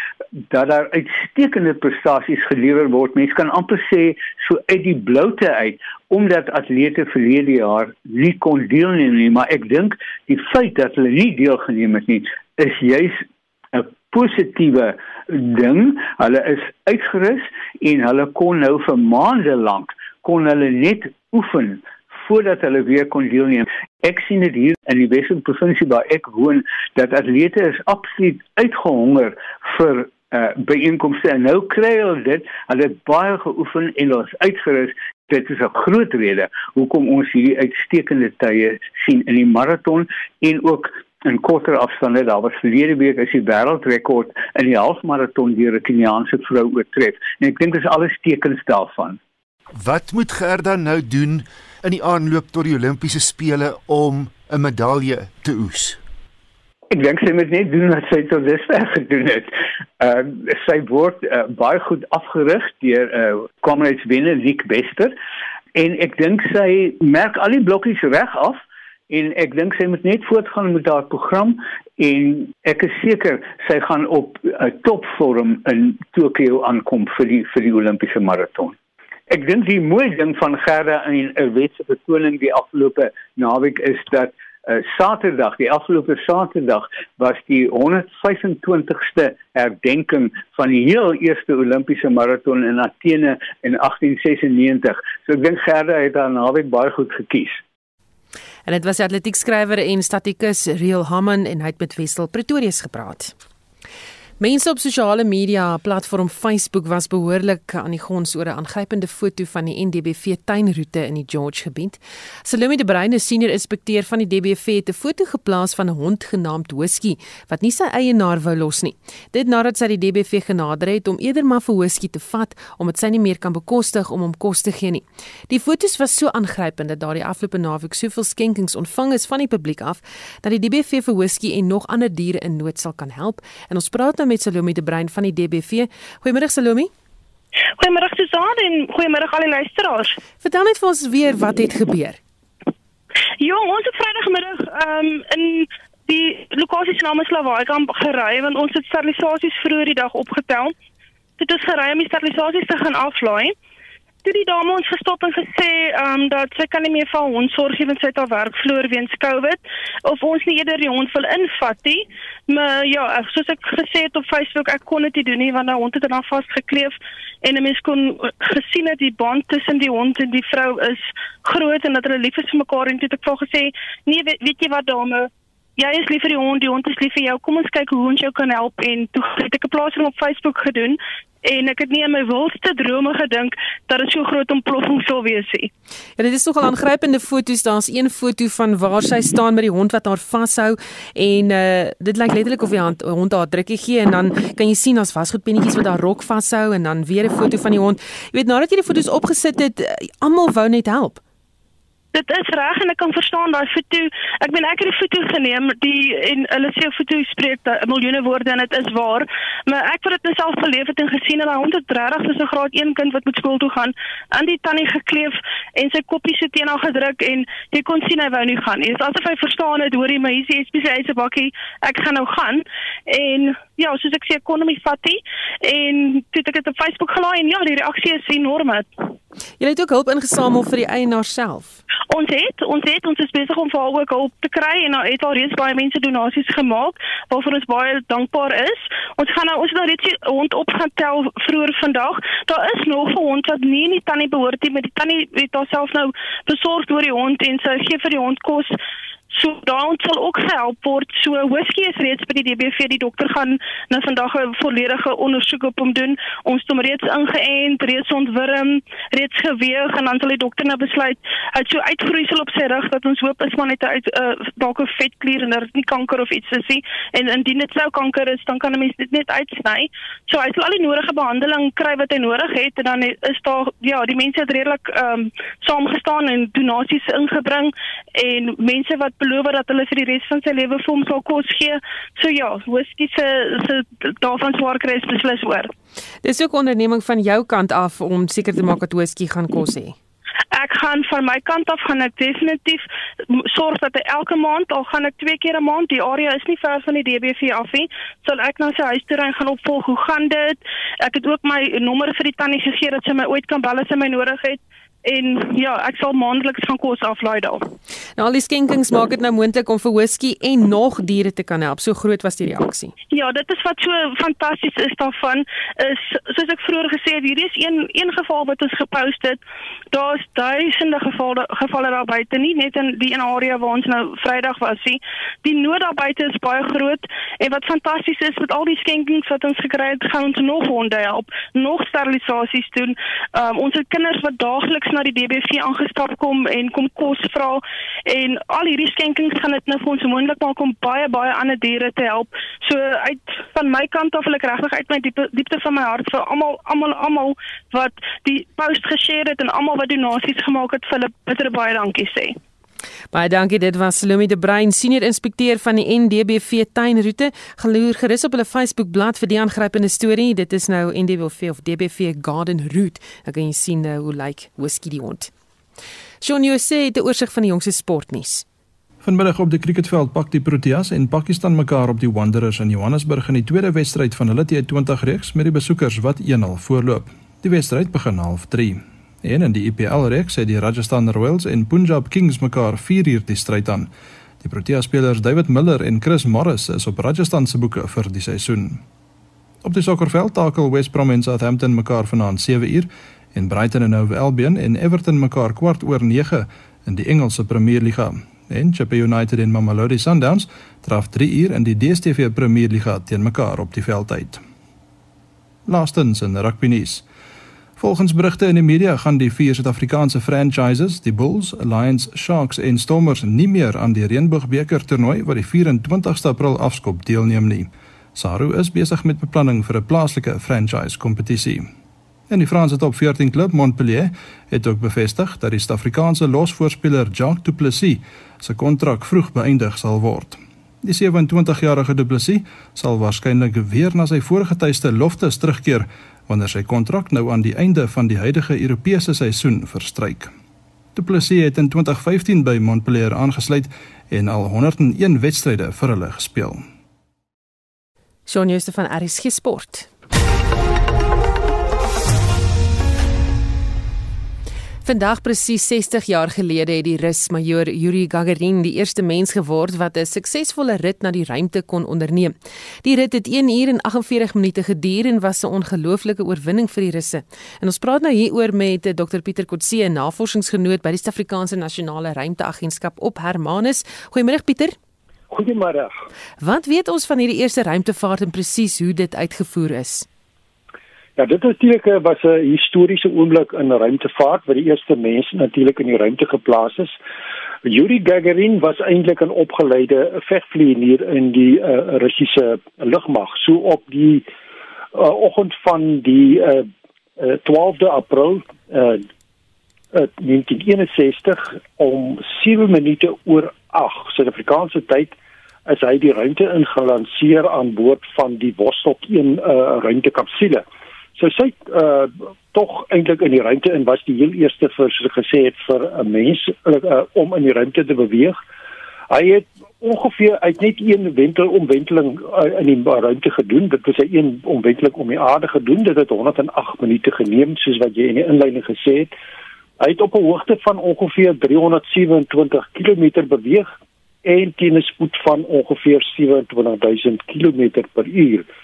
dat daar uitstekende prestasies gelewer word. Mens kan amper sê so uit die bloute uit omdat atlete verlede jaar nie kon deelneem nie, maar ek dink die feit dat hulle nie deelgeneem het nie is juis 'n positiewe ding. Hulle is uitgerus en hulle kon nou vir maande lank kon hulle net oefen voordat hulle weer kon deelneem. Ek sien dit hier in die Wes-Kaap provinsie waar ek woon dat atlete is absoluut uitgehonger vir uh byeenkomste en nou kry hulle dit. Hulle het baie geoefen en hulle is uitgerus. Dit is 'n groot rede hoekom ons hierdie uitstekende tye sien in die maraton en ook in korter afstande. Daar was verlede week as die wêreldrekord in die halfmaraton deur 'n Keniaanse vrou oortref. En ek dink dis alles tekens daarvan. Wat moet Gerda nou doen in die aanloop tot die Olimpiese spele om 'n medalje te oes? Ek dink sy moet net doen wat sy tot dusver gedoen het. Ehm uh, sy word uh, baie goed afgerig deur 'n uh, komraadswenner Nick Bester en ek dink sy merk al die blokkies reg af en ek dink sy moet net voortgaan met haar program en ek is seker sy gaan op 'n uh, topvorm in Tokio aankom vir die vir die Olimpiese maraton. Ek dink die mooi ding van Gerda in 'n wetse vertoning die afgelope naweek is dat uh, Saterdag, die afgelope Saterdag was die 125ste herdenking van die heel eerste Olimpiese maraton in Athene in 1896. So ek dink Gerda het haar naweek baie goed gekies. En dit was die atletiekskrywer en statikus Real Hammond en hy het met Wessel Pretorius gepraat. Mense op sosiale media platform Facebook was behoorlik aan die gons oor 'n aangrypende foto van die NDBV tuinroete in die George gebied. Salome de Bruin, senior inspekteur van die DBV, het 'n foto geplaas van 'n hond genaamd Whisky wat nie sy eienaar wou los nie. Dit nadat sy die DBV genader het om eerder maar vir Whisky te vat omdat sy nie meer kan bekostig om hom kos te gee nie. Die foto's was so aangrypend dat daardie afgelope naweek soveel skenkings ontvang is van die publiek af dat die DBV vir Whisky en nog ander diere in nood sal kan help. En ons praat nou met Salome de Bruin van die DBV. Goeiemôre Salome. Goeiemôre Susan en goeiemôre al die luisteraars. Vertel net vir ons weer wat het gebeur. Ja, ons het Vrydagmiddag ehm um, in die lokasie se naam is Lawaikamp gery want ons het sterilisasies vroeër die dag opgetel. Dit is gery om die sterilisasies te gaan aflaai toe die dame ons gestop en gesê um, dat sy kan nie meer vir hond sorg nie want sy het haar werk verloor weens COVID of ons nie eerder die hond wil invat nie. Maar ja, soos ek gesê het op Facebook, ek kon dit nie doen nie want die hond het dan vasgekleef en 'n mens kon gesien dat die band tussen die hond en die vrou is groot en dat hulle lief is vir mekaar en toe het ek vir gesê, "Nee, weet, weet jy wat dame, jy is lief vir die hond, die hond is lief vir jou. Kom ons kyk hoe ons jou kan help en toe het ek 'n plasing op Facebook gedoen en ek het nie in my wildste drome gedink dat dit so groot ontploffing sou wees nie. Ja, dit is nogal aangrypende foto's. Daar's een foto van waar sy staan met die hond wat haar vashou en uh dit lyk letterlik of die hand, hond haar drukkie gee en dan kan jy sien daar's wasgoedpennetjies wat haar rok vashou en dan weer 'n foto van die hond. Jy weet nadat jy die foto's opgesit het, eh, almal wou net help dit is reg en ek kan verstaan daai foto. Ek meen ek het die foto geneem die en hulle sê foto spreek 'n miljoene woorde en dit is waar. Maar ek het dit myself beleef het en gesien en daai hond het regtig soos 'n graad 1 kind wat moet skool toe gaan aan die tannie gekleef en sy koppie so teen haar gedruk en jy kon sien hy wou nie gaan nie. Dit is asof hy verstaan het, hoorie, maar hier is die spesiale bakkie. Ek gaan nou gaan. En ja, soos ek sê, ekonomie fatty en toe ek dit op Facebook gelaai en ja, die reaksie is enorm. Jy het ook hulp ingesamel vir die eienaar self. Ons het, ons het, ons is besig om vir haar ook hulp te kry en nou het al reeds baie mense donasies gemaak waarvoor ons baie dankbaar is. Ons gaan nou ons nou net die hond op gaan tel vroeër vandag. Daar is nog 'n hond wat nie in die tannie behoort nie, maar die tannie het haarself nou besorg oor die hond en sy gee vir die hond kos So daar sal ook gehelp word. So whisky is reeds by die DBV. Die dokter gaan nou vandag 'n volledige ondersoek op hom doen. Ons het hom reeds ingeënt, reeds ontwurm, reeds geweeg en dan sal die dokter nou besluit hy het so uitgroeisel op sy rug dat ons hoop is maar net uit uh, dalk 'n vetklier en daar is nie kanker of iets is nie. En indien dit sou kanker is, dan kan 'n mens dit net uitsny. So hy sal al die nodige behandeling kry wat hy nodig het en dan is daar ja, die mense het redelik ehm um, saamgestaan en donasies ingebring en mense wat beloof dat hulle vir die res van sy lewe vir hom sal kos gee. So ja, whisky se se daarvan swaar kry is beslis oor. Dis ook onderneming van jou kant af om seker te maak dat whisky gaan kos hê. Ek gaan van my kant af gaan ek definitief sorg dat hy elke maand al gaan ek twee keer 'n maand die area is nie ver van die DBV af nie sal ek na sy huis toe ry gaan opvolg hoe gaan dit ek het ook my nommer vir die tannie gegee dat sy my ooit kan bel as sy my nodig het en ja, ek sal maandeliks gaan kos aflaai daar. Nou al die skenkings maak dit nou moontlik om vir whisky en nog diere te kan help. So groot was die reaksie. Ja, dit is wat so fantasties is daarvan is soos ek vroeër gesê het, hierdie is een een geval wat ons gepost het. Daar's duisende gevalle gevalle daar buite, nie net in die een area waar ons nou Vrydag was nie. Die nood daar buite is baie groot en wat fantasties is met al die skenkings wat ons gekry het, gaan ons nog honde help, nog sterilisasies doen. Um, ons het kinders wat daagliks na die DBV aangestap kom en kom kos vra en al hierdie skenkings gaan dit nou vir ons moontlik maak om baie baie ander diere te help. So uit van my kant af wil ek regtig uit my diepte, diepte van my hart vir almal almal almal wat die post geshare het en almal wat donasies gemaak het vir hulle bitter baie dankie sê. Baie dankie dit was Salome de Bruin senior inspekteur van die NDBV tuinroete. Geloer gerus op hulle Facebook bladsy vir die aangrypende storie. Dit is nou NDBV of DBV Garden Route. Dan kan jy sien uh, hoe lyk like Whisky die hond. Shaun Jose het 'n oorsig van die jongste sportnuus. Vanmiddag op die cricketveld pak die Proteas en Pakistan mekaar op die Wanderers in Johannesburg in die tweede wedstryd van hulle T20 reeks met die besoekers wat 1-0 voorloop. Die wedstryd begin half 3. En in die IPL reeks het die Rajasthan Royals en Punjab Kings mekaar 4 uur die stryd aan. Die Protea spelers David Miller en Chris Morris is op Rajasthan se boeke vir die seisoen. Op die sokkerveld takel West Brom en Southampton mekaar vanaand 7 uur en Brighton en Hove Albion en Everton mekaar kwart oor 9 in die Engelse Premier Liga. En Sheffield United en Mamelodi Sundowns draf 3 uur in die DStv Premier Liga teen mekaar op die veld uit. Laastens in rugby nuus. Volgens berigte in die media gaan die vier Suid-Afrikaanse franchises, die Bulls, Lions, Sharks en Stormers nie meer aan die Reënboogbeker toernooi wat die 24ste April afskop deelneem nie. Saru is besig met beplanning vir 'n plaaslike franchise kompetisie. En die Franse top 14 klub Montpellier het ook bevestig dat die Suid-Afrikaanse losvoorspeler Jacques Du Plessis se kontrak vroeg beëindig sal word. Die 27-jarige Du Plessis sal waarskynlik weer na sy vorige tuiste Loftus terugkeer wanneer sy kontrak nou aan die einde van die huidige Europese seisoen verstryk. Du Plessis het in 2015 by Montpellier aangesluit en al 101 wedstryde vir hulle gespeel. Shaun Jooste van RSG Sport. Vandag presies 60 jaar gelede het die Rus majoor Yuri Gagarin die eerste mens geword wat 'n suksesvolle rit na die ruimte kon onderneem. Die rit het 1 uur en 48 minute geduur en was 'n ongelooflike oorwinning vir die Russe. En ons praat nou hieroor met Dr Pieter Kotse, 'n navorsingsgenoot by die Suid-Afrikaanse Nasionale Ruimteagentskap op Hermanus. Goeiemôre Pieter. Goeiemôre. Wat weet ons van hierdie eerste ruimtevaart en presies hoe dit uitgevoer is? Ja, dit natuurlik eh, was 'n historiese oomblik in ruimtevaart waar die eerste mens natuurlik in die ruimte geplaas is. Yuri Gagarin was eintlik 'n opgeleide vegvlieënier in die uh, Russiese lugmag. So op die uh, oggend van die uh, uh, 12de April uh, uh, 1961 om 7 minute oor 8 Suid-Afrikaanse tyd is hy die ruimte ingelanseer aan boord van die Vostok 1 uh, ruimtekapsule. So sy uh tog eintlik in die ruimte in was die heel eerste vir soos ek gesê het vir 'n mens uh, om in die ruimte te beweeg. Hy het ongeveer uit net een wentel omwenteling uh, in die ruimte gedoen. Dit was 'n een omwenteling om die aarde gedoen. Dit het 108 minute geneem soos wat jy in die inleiding gesê het. Hy het op 'n hoogte van ongeveer 327 km beweeg en teen 'n spoed van ongeveer 27000 km per uur.